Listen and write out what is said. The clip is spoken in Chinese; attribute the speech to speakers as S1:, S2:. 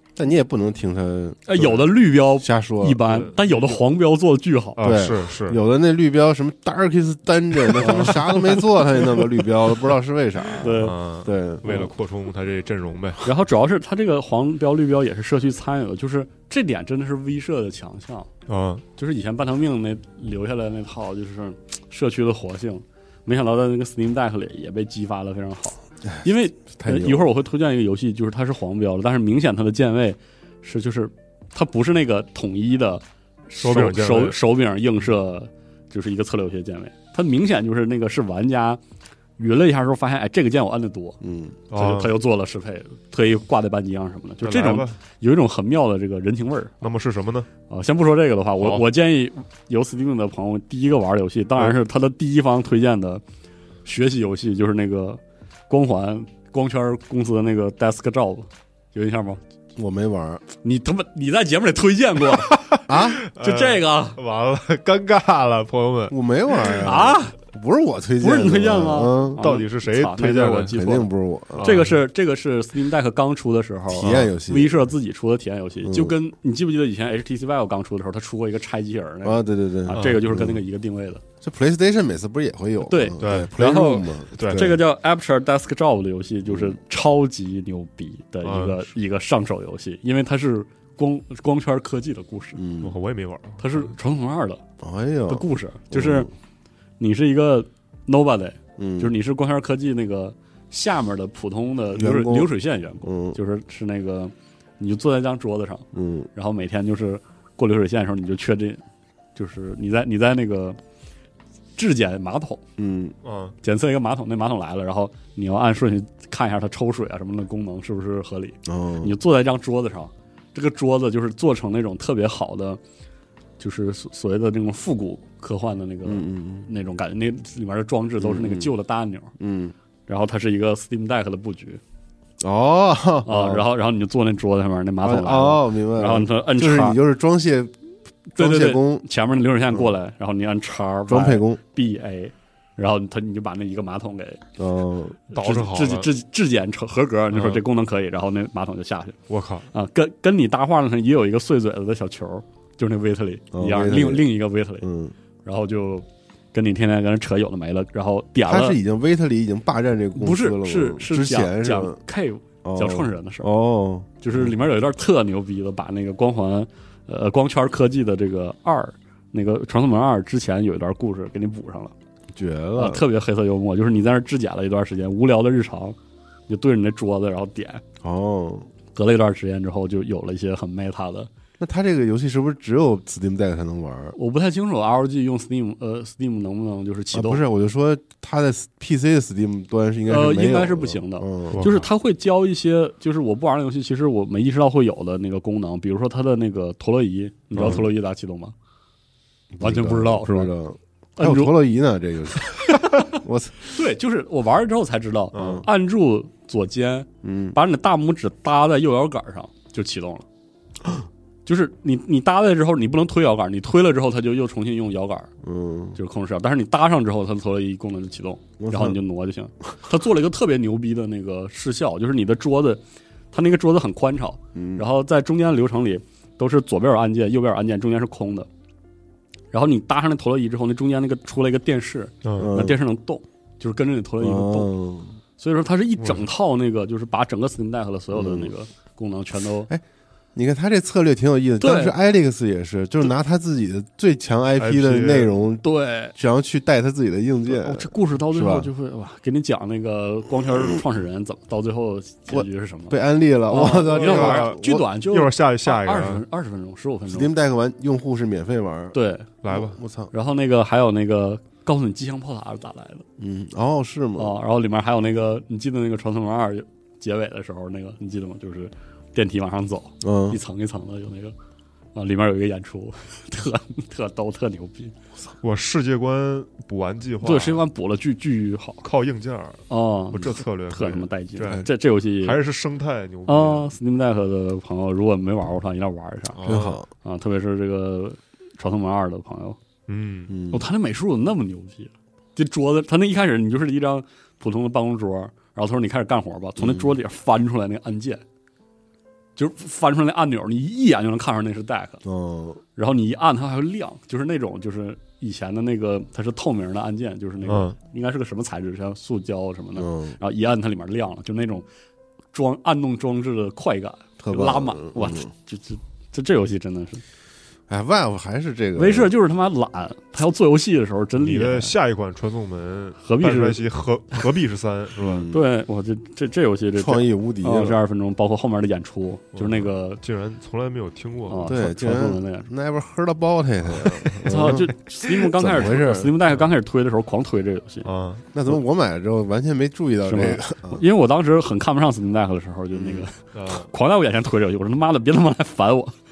S1: 但你也不能听他
S2: 呃，有的绿标
S1: 瞎说，
S2: 一般
S3: 对，
S2: 但有的黄标做的巨好。
S3: 啊，
S1: 对
S3: 是是，
S1: 有的那绿标什么 Darkest Dungeon，那他妈啥都没做，他就弄个绿标了，不知道是为啥。
S2: 对，
S3: 嗯，
S1: 对，
S3: 为了扩充它这阵容呗，
S2: 然后主要是它这个黄标绿标也是社区参与的，就是这点真的是微社的强项，
S3: 啊，
S2: 就是以前半条命那留下来那套就是社区的活性，没想到在那个 Steam Deck 里也被激发的非常好，因为
S1: 太
S2: 呃
S1: 牛了
S2: 一会儿我会推荐一个游戏，就是它是黄标的，但是明显它的键位是就是它不是那个统一的手
S3: 手柄键位
S2: 手手柄映射，就是一个策略游戏的键位，它明显就是那个是玩家匀了一下之后发现，哎，这个键我按的多，
S1: 嗯，
S2: 他就、
S3: 啊
S2: 他就做了适配，特意挂在扳机上什么的，就这
S3: 来
S2: 种
S3: 吧
S2: 有一种很妙的这个人情味儿
S3: 那么是什么呢？
S2: 啊。先不说这个的话，我
S3: 好
S2: 我建议有 Steam 的朋友第一个玩的游戏，当然是他的第一方推荐的学习游戏，就是那个光环光圈公司的那个 Desk Job。有印象吗？
S1: 我没玩儿
S2: 你他妈你在节目里推荐过，
S1: 啊，
S3: 哎
S2: 就这个
S3: 完了，尴尬了，朋友们，
S1: 我没玩儿啊，
S2: 啊？
S1: 不是我推荐
S2: 不
S1: 的，
S2: 是你推荐吗啊
S1: 嗯，
S3: 哎到底是谁
S2: 操那
S3: 推荐
S2: 就是我
S3: 的
S2: 记
S1: 肯
S2: 错了
S1: 定。不是我。
S3: 啊
S2: 这个是这个是 Steam Deck 刚出的时候啊
S1: 体验游戏
S2: ，V 社自己出的体验游戏，
S1: 嗯
S2: 就跟你记不记得以前 HTC Vive 刚出的时候，它出过一个拆机人儿那个
S1: 啊，对对对，
S2: 啊，这个就是跟那个一个定位的。
S1: 这 PlayStation 每次不是也会有吗？
S2: 对
S3: 对
S2: 然后
S1: Playroom 嘛，
S3: 对
S2: 这个叫 Aperture Desk Job 的游戏，
S1: 嗯
S2: 就是超级牛逼的一个、
S3: 嗯
S2: 一个上手游戏，因为它是光光圈科技的故事，
S1: 嗯，
S3: 啊我也没玩儿，
S2: 它是《传统二的》
S1: 哎
S2: 的
S1: 呦，
S2: 嗯故事，就是你是一个 nobody，、
S1: 嗯，
S2: 就是你是光圈科技那个下面的普通的流水
S1: 员工
S2: 流水线员工，
S1: 嗯
S2: 就是是那个你就坐在一张桌子上，
S1: 嗯
S2: 然后每天就是过流水线的时候，你就确定，就是你在你在那个质检马桶。
S1: 嗯
S3: 嗯
S2: 检测一个马桶，那马桶来了，然后你要按顺序看一下它抽水啊什么的功能是不是合理。
S1: 哦，
S2: 你就坐在一张桌子上，这个桌子就是做成那种特别好的，就是所所谓的那种复古科幻的那个、
S1: 嗯嗯
S2: 那种感觉，那里面的装置都是那个
S1: 嗯嗯
S2: 旧的大按钮，
S1: 嗯
S2: 然后它是一个 Steam Deck 的布局
S1: 嗯，哦
S2: 啊、然后然后你就坐那桌子上面，那马桶来了，
S1: 哦，明白了，
S2: 然后你说摁
S1: 就是
S2: 叉
S1: 你，就是装卸
S2: 对
S1: 装
S2: 对哎
S1: 卸
S2: 对，
S1: 工、
S2: 前面的流水线过来，然后你按叉
S1: 嗯装配工，
S2: B A，然后它你就把那一个马桶给
S1: 哦，
S3: 捯饬好
S2: 质
S3: 了
S2: 质质检成合格，你说
S3: 嗯
S2: 这功能可以，然后那马桶就下去了
S3: 我靠，
S2: 啊。跟跟你搭话的时候也有一个碎嘴子的小球，就是那威特里
S1: 哦
S2: 一样，
S1: Waitley
S2: 另另一个威特里，
S1: 嗯，
S2: 然后就跟你天天跟人扯有的没了，然后点
S1: 他
S2: 了
S1: 是已经维特利已经霸占这个公
S2: 不
S1: 司
S2: 是
S1: 了吗，
S2: 是
S1: 之
S2: 是讲
S1: 前是
S2: 讲
S1: 吧
S2: K
S1: 哦
S2: 讲创始人的事儿，
S1: 哦，
S2: 就是里面有一段特牛逼的，把那个光环呃光圈科技的这个二。那个《传送门二》之前有一段故事给你补上了，
S1: 绝
S2: 啊，
S1: 了，
S2: 特别黑色幽默，就是你在那儿质检了一段时间，无聊的日常，你就对着你那桌子然后点，
S1: 哦。
S2: 隔了一段时间之后，就有了一些很 meta 的，
S1: 那他这个游戏是不是只有 Steam Deck 才能玩儿？
S2: 我不太清楚 ROG 用 Steam 呃 Steam 能不能就是启
S1: 啊、
S2: 动，
S1: 不是，我就说它的 PC 的 Steam 端是应该是
S2: 呃
S1: 没有
S2: 应该是
S1: 的
S2: 不行的
S1: 嗯
S3: 我
S2: 就是
S3: 靠
S2: 它会教一些，就是我不玩的游戏，其实我没意识到会有的那个功能，比如说它的那个陀螺仪，你知道
S3: 嗯
S2: 陀螺仪咋启动吗？ 完全不知道
S1: 不
S2: 是
S1: 知
S2: 吧嗯
S1: 道。还有
S2: 按
S1: 陀
S2: 住
S1: 螺仪呢，这个游戏 我操，
S2: 对，就是我玩了之后才知道，
S3: 嗯
S2: 按住左肩，
S1: 嗯，
S2: 把你的大拇指搭在右摇杆上就启动了。就是你你搭在之后，你不能推摇杆，你推了之后，它就又重新用摇杆
S1: 嗯，
S2: 就是控制视角。但是你搭上之后，它陀螺仪功能就启动，
S1: 我
S2: 然后
S1: 操
S2: 你就挪就行。它做了一个特别牛逼的那个视效，就是你的桌子，它那个桌子很宽敞，
S1: 嗯，
S2: 然后在中间的流程里都是左边有按键，右边有按键，中间是空的。然后你搭上那陀螺仪之后，那中间那个出来一个电视，
S3: 嗯
S1: 嗯
S2: 那电视能动，就是跟着你陀螺仪能动。
S1: 哦
S2: 所以说它是一
S1: 嗯
S2: 整套那个，就是把整个 Steam Deck 的所有的那个功能全都
S1: 你看他这策略挺有意思，
S2: 对
S1: 当时 Alex 也是，就是拿他自己的最强 IP 的
S3: IP
S1: 内容，
S2: 对。
S1: 然后去带他自己的硬件。
S2: 哦，这故事到最
S1: 是
S2: 后
S1: 吧
S2: 就会哇，给你讲那个光圈创始人怎么到最后结局是什么。
S1: 被安利了，我操！
S2: 哦
S1: 这
S2: 一会
S1: 个
S2: 儿巨短，就
S3: 一会儿下下一
S2: 二十
S3: 个啊
S2: 分二十分钟，十五分钟。
S1: 啊 Steam Deck 玩用户是免费玩，
S2: 对，
S3: 来吧，
S1: 我操，
S2: 然后那个还有那个告诉你机枪炮塔是咋来的
S1: 嗯，哦，是吗？
S2: 啊、然后里面还有那个你记得那个《传送门二》结尾的时候那个你记得吗？就是电梯往上走，一
S1: 嗯，
S2: 层一层的有那个啊，里面有一个演出， 特特逗，特牛逼。
S3: 我世界观补完计划，
S2: 对，世界观补了巨巨好
S3: 靠硬件儿，
S2: 啊
S3: 我，这策略可
S2: 特
S3: 以
S2: 他妈带劲
S3: 对！
S2: 这这游戏
S3: 还是生态牛逼
S2: 啊，Steam Deck 的朋友如果没玩过的话，一定要玩一下
S3: 啊
S1: 真好，
S2: 啊！特别是这个《传送门二》的朋友，
S3: 嗯，
S1: 嗯
S2: 哦，，他那美术怎么那么牛逼？这桌子，他那一开始你就是一张普通的办公桌，然后他说你开始干活
S3: 嗯
S2: 吧，从那桌底下翻出来那个按键，就是翻出来那按钮，你一眼就能看出来那是 deck，
S1: 哦，
S2: 然后你一按它还会亮，就是那种就是以前的那个它是透明的按键，就是那个、
S3: 嗯
S2: 应该是个什么材质，像塑胶什么的，
S1: 嗯，
S2: 然后一按它里面亮了，就那种装按动装置的快感，
S1: 特棒
S2: 拉满
S1: 嗯，
S2: 哇，
S1: 嗯
S2: 这这这这这游戏真的是
S1: 哎，Valve 还是这个嗯
S2: 威士就是他妈懒，他要做游戏的时候真厉
S3: 你
S2: 害。
S3: 的下一款传送门
S2: 何必是
S3: 半衰期何何必是三是吧？
S1: 嗯
S2: 对，哦我这这这游戏这
S1: 创意无敌啊
S2: 二十
S1: 了
S2: 二分钟，包括后面的演出，就是那个
S3: 竟然从来没有听过
S2: 啊，
S1: 对
S2: 传
S1: 竟
S2: 传
S1: 然
S2: 送门的演出。
S1: ，Never heard about it 嗯
S2: 我 操！ 就 Steam 刚开始
S1: 怎么回事
S2: ，Steam Deck 刚开始推的时候狂推这游戏，
S3: 啊，
S1: 那怎么我买了之后完全没注意到
S2: 是
S1: 这
S2: 吗
S1: 个？
S2: 因为我当时很看不上 Steam Deck 的时候，就那个
S1: 嗯
S3: 啊
S2: 狂在我眼前推这游戏，我说他妈的别他妈来烦我！